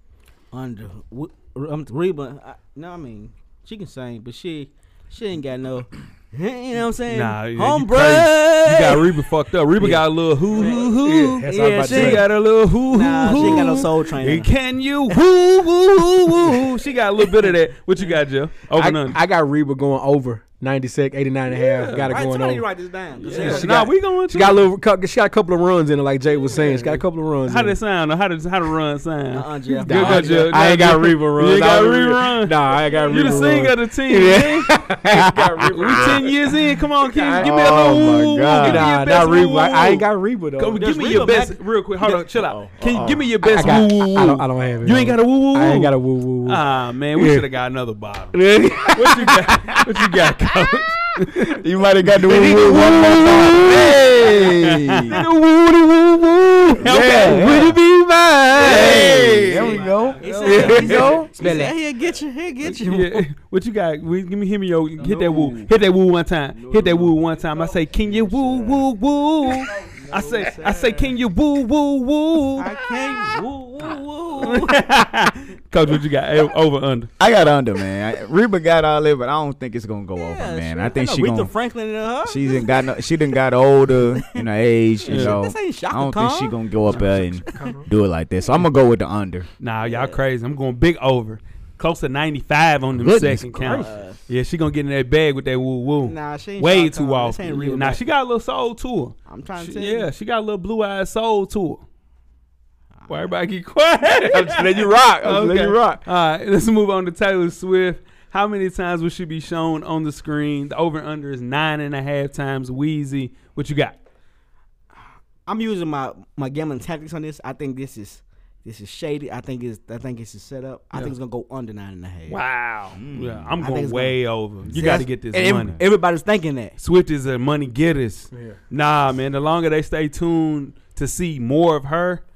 under. W- Um, Reba, I, no, I mean she can sing, but she she ain't got no. You know what I'm saying? Nah, yeah, you Hombre. crazy. you got reba fucked up reba got a little hoo hoo hoo that's what I'm yeah, about to she say. got. got a little hoo hoo Nah, she hoo ain't got no soul train. in her. can you hoo hoo hoo hoo she got a little bit of that what you got joe over and I, under I got Reba going over 90 sec, 89 and a half. Got it Right, going somebody over. write this down. 'cause Yeah, hell, nah, got- we going She to got a little. cou- She got a couple of runs in it, like Jay was saying. She got a couple of runs. how in it. did it sound how did how the run sound Uh-uh, Jeff. Good, good, Jeff. I ain't got Nah, Reba runs. you ain't got I don't- Reba runs. Nah, I ain't got Reba you the runs. singer of the team Yeah. man. we 10 years in come on kids give me a Oh, little my hoo hoo God. give me your Nah, best not Reba. I- I hoo-hoo. ain't got Reba though. Go, give There's me your Reba best Mac- real quick. Hold on, chill out. Can you give me your I, best got, woo woo? I, don't, I don't have it. You ain't got a woo woo. I ain't got a woo woo woo. Ah man, we Yeah. should have got another bottle. What you got? What you got, coach? You might have got the need woo-woo the one more woo-woo. time. Hey! Woo woo woo woo. Yeah. Would it be Hey! mine? There we go. He Yeah. said, he said, he Smell said, that. "Here, get you, here, get you." Yeah. What you got? We- Give me, hit me your, hit that woo, hit that woo one time, hit that woo one time. I say, can you woo woo woo? I say, I say, can you woo woo woo? I can't. Woo, woo, woo. Coach, what you got? Eh, Over under? I got under, man. I- Reba got all that, but I don't think it's gonna go Yeah, over, man. shit. I think know she Aretha gonna Franklin in her. she done got no, she done got older in her age. You Yeah. know, This ain't I Shaka don't think Khan. she gonna go up there and do it like this. So I'm gonna go with the under. Nah, y'all crazy. I'm going big over, close to 95 on them Goodness second count. Yeah, she gonna get in that bag with that woo woo. Nah, she ain't way Shaka too Khan. off. This ain't real Nah, Mac. she got a little soul to I'm her. trying to She- tell you. yeah, she got a little blue eyed soul to her. Why everybody get quiet? I'm just letting you rock. I'm just letting you rock. All right, let's move on to Taylor Swift. How many times will she be shown on the screen? The over and under is nine and a half times. Wheezy, what you got? I'm using my my gambling tactics on this. I think this is this is shady. I think it's I think it's a setup. I think it's gonna go under nine and a half. Wow. Yeah, I'm Mm. think going it's way over. You got to get this And ev- money. Everybody's thinking that. Swift is a money getters. Nah, man. The longer they stay tuned to see more of her,